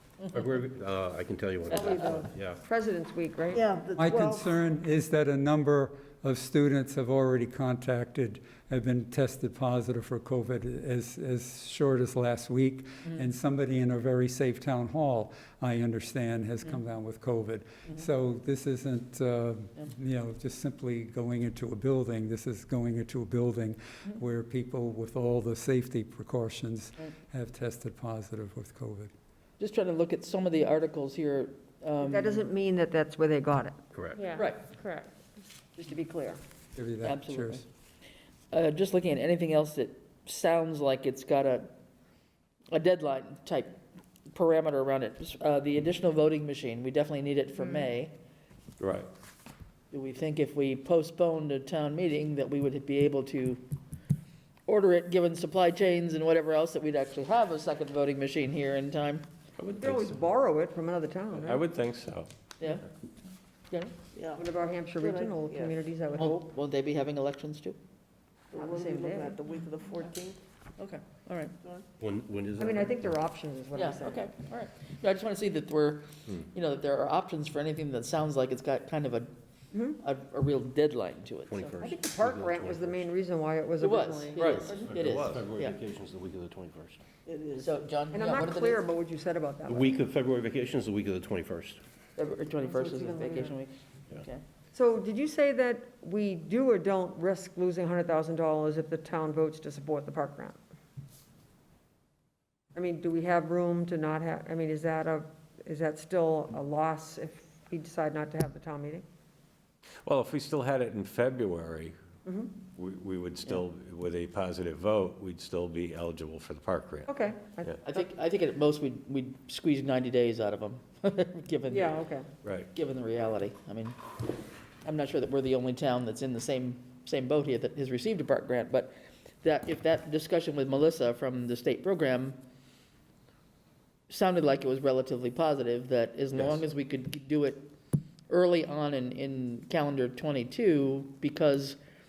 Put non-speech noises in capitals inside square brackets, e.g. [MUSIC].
February, uh, I can tell you when. Probably the Yeah. President's Week, right? Yeah, the My 12th. concern is that a number of students have already contacted, have been tested positive for COVID as, as short as last week, Mm. and somebody in a very safe town hall, I understand, has Mm. come down with COVID. Mm-hmm. So this isn't, uh, you know, just simply going into a building, this is going into a building where people with all the safety precautions Mm. Right. have tested positive with COVID. Just trying to look at some of the articles here. um, That doesn't mean that that's where they got it, Correct. Yeah. Right. Correct. just to be clear. Give you that. Absolutely. Cheers. Uh, Just looking at anything else that sounds like it's got a, a deadline type parameter around it. Uh, The additional voting machine, we definitely need it for May. Right. Do we think if we postponed a town meeting that we would be able to order it, given supply chains and whatever else, that we'd actually have a second voting machine here in time? I You would can think always so. borrow it from another town, I right? would think so. Yeah? Yeah? Yeah. One of our Hampshire Good idea, regional yes. communities, I would hope. Won't won't they be having elections too? Not the We'll be same looking day. at The week of the 14th. Okay, all right. When, when is I that? mean, I think there are options, is what Yeah, I'm saying. okay, all right. No, I just want to see that we're, you know, that there are options for anything that sounds like it's got kind of a, Mm-hmm. a, a real deadline to it. so. 21st. I think the park grant was the main reason why it was It was, originally. it is, it is, February yeah. vacation is the week of the 21st. It is. So, John, And yeah, I'm what not are the clear dates? about what you said about that. The week of February vacation is the week of the 21st. February twenty-first So is it's a even later. vacation week, Yeah. okay. So did you say that we do or don't risk losing $100,000 if the town votes to support the park grant? I mean, do we have room to not have, I mean, is that a, is that still a loss if we decide not to have the town meeting? Well, if we still had it in February, we, we would still, with a positive vote, we'd still be eligible for the park grant. Okay. I- Yeah. I think, I think at most we'd, we'd squeeze ninety days out of them, [LAUGHS] given, Yeah, okay. Right. given the reality. I mean, I'm not sure that we're the only town that's in the same, same boat here that has received a park grant, but that, if that discussion with Melissa from the state program sounded like it was relatively positive, that as long Yes. as we could do it early on in, in calendar twenty-two, because